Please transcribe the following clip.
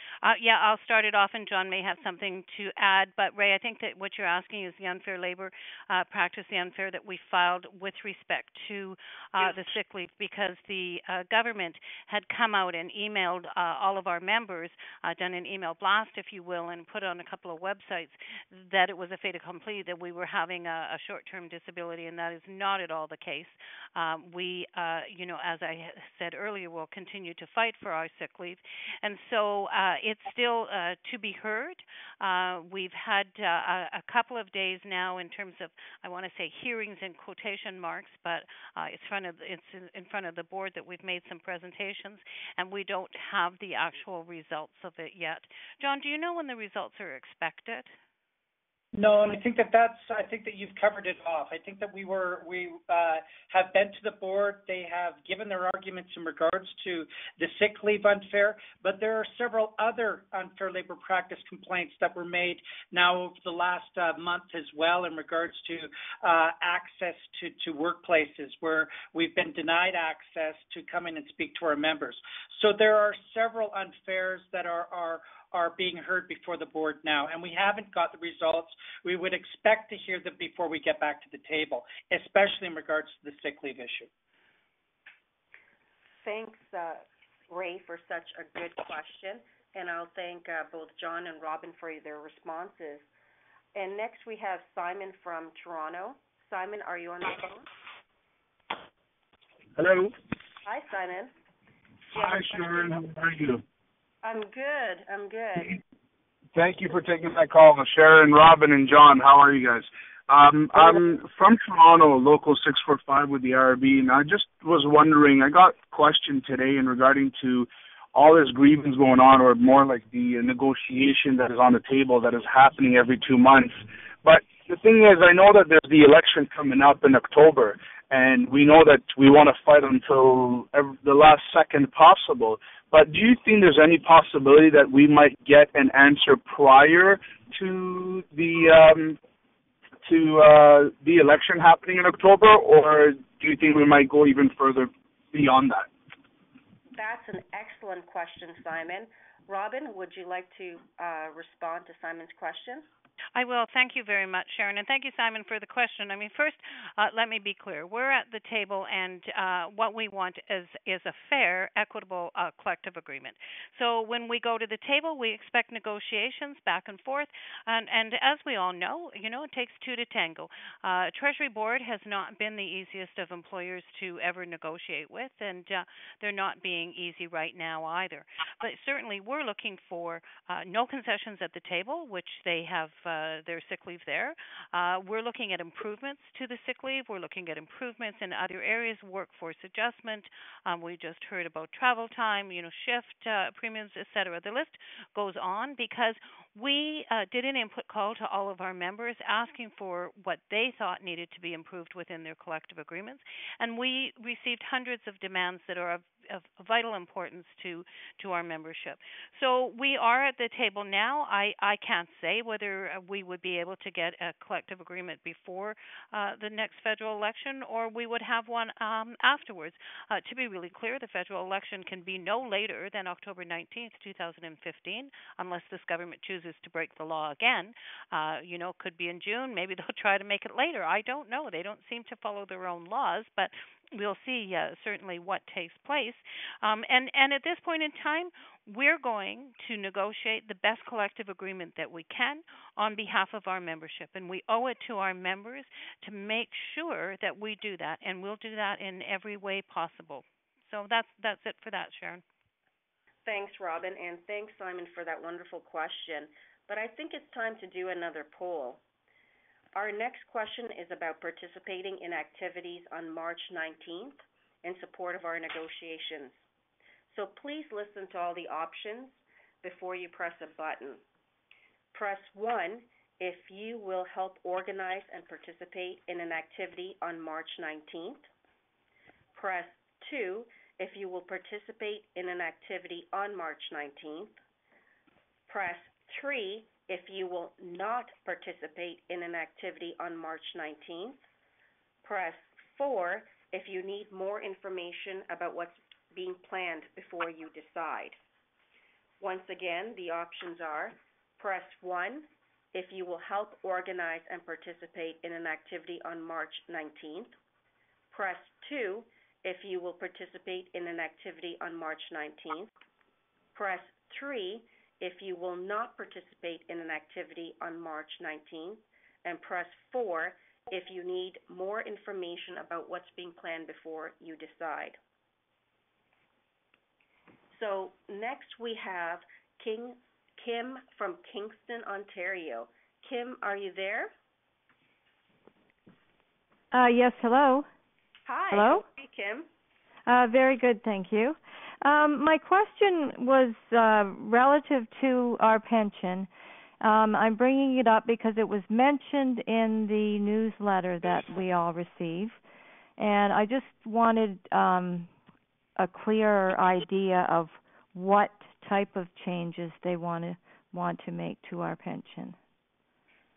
Uh, yeah, I'll start it off, and John may have something to add. But Ray, I think that what you're asking is the unfair labor uh, practice, the unfair that we filed with respect to uh, the sick leave, because the uh, government had come out and emailed uh, all of our members, uh, done an email blast, if you will, and put on a couple of websites that it was a fait accompli that we were having a, a short-term disability, and that is not at all the case. Um, we, uh, you know, as I said earlier, will continue to fight for our sick leave, and so. It's still uh, to be heard. Uh, we've had uh, a, couple of days now in terms of, I want to say, hearings in quotation marks, but uh, it's front of it's in front of the board that we've made some presentations, and we don't have the actual results of it yet. John, do you know when the results are expected? No, and I think that that's. I think that you've covered it off. I think that we were we uh, have been to the board. They have given their arguments in regards to the sick leave unfair, but there are several other unfair labor practice complaints that were made now over the last uh, month as well in regards to uh, access to to workplaces where we've been denied access to come in and speak to our members. So there are several unfairs that are are are being heard before the board now, and we haven't got the results. We would expect to hear them before we get back to the table, especially in regards to the sick leave issue. Thanks, uh, Ray, for such a good question, and I'll thank uh, both John and Robin for their responses. And next we have Simon from Toronto. Simon, are you on the phone? Hello. Hi, Simon. Hi, Sharon. How are you? I'm good. I'm good. Thank you for taking my call. Sharon, Robin, and John, how are you guys? Um, I'm from Toronto, local 645 with the RB, and I just was wondering, I got a question today in regarding to all this grievance going on, or more like the negotiation that is on the table that is happening every two months. But the thing is, I know that there's the election coming up in October, and we know that we want to fight until every, the last second possible. But do you think there's any possibility that we might get an answer prior to the um, to uh, the election happening in October, or do you think we might go even further beyond that? That's an excellent question, Simon. Robin, would you like to uh, respond to Simon's question? I will. Thank you very much, Sharon, and thank you, Simon, for the question. I mean, first, uh, let me be clear: we're at the table, and uh, what we want is is a fair, equitable uh, collective agreement. So when we go to the table, we expect negotiations back and forth, and and as we all know, you know, it takes two to tango. Uh, Treasury Board has not been the easiest of employers to ever negotiate with, and uh, they're not being easy right now either. But certainly, we're looking for uh, no concessions at the table, which they have uh, their sick leave there. Uh, we're looking at improvements to the sick leave. We're looking at improvements in other areas, workforce adjustment. Um, we just heard about travel time, you know, shift uh, premiums, et cetera. The list goes on because we uh, did an input call to all of our members asking for what they thought needed to be improved within their collective agreements, and we received hundreds of demands that are of of vital importance to to our membership. So we are at the table now. I I can't say whether uh, we would be able to get a collective agreement before uh, the next federal election or we would have one um, afterwards. Uh, to be really clear, the federal election can be no later than October 19th, 2015, unless this government chooses to break the law again. Uh, you know, could be in June. Maybe they'll try to make it later. I don't know. They don't seem to follow their own laws, but we'll see uh, certainly what takes place. Um, and and at this point in time, we're going to negotiate the best collective agreement that we can on behalf of our membership, and we owe it to our members to make sure that we do that, and we'll do that in every way possible. So that's that's it for that, Sharon. Thanks, Robin, and thanks, Simon, for that wonderful question. But I think it's time to do another poll. Our next question is about participating in activities on March 19th in support of our negotiations. So please listen to all the options before you press a button. Press 1 if you will help organize and participate in an activity on March 19th. Press 2 if you will participate in an activity on March 19th. Press 3 if you will not participate in an activity on March 19th. Press 4 if you need more information about what's being planned before you decide. Once again, the options are press 1 if you will help organize and participate in an activity on March 19th. Press 2 if you will participate in an activity on March 19th. Press 3 if you will not participate in an activity on March 19th, and press 4 if you need more information about what's being planned before you decide. So next we have King, Kim from Kingston, Ontario. Kim, are you there? Uh, yes, hello. Hi. Hello? Hey, Kim. Uh, very good, thank you. Um, my question was uh, relative to our pension. Um, I'm bringing it up because it was mentioned in the newsletter that we all receive, and I just wanted um, a clearer idea of what type of changes they want to want to make to our pension.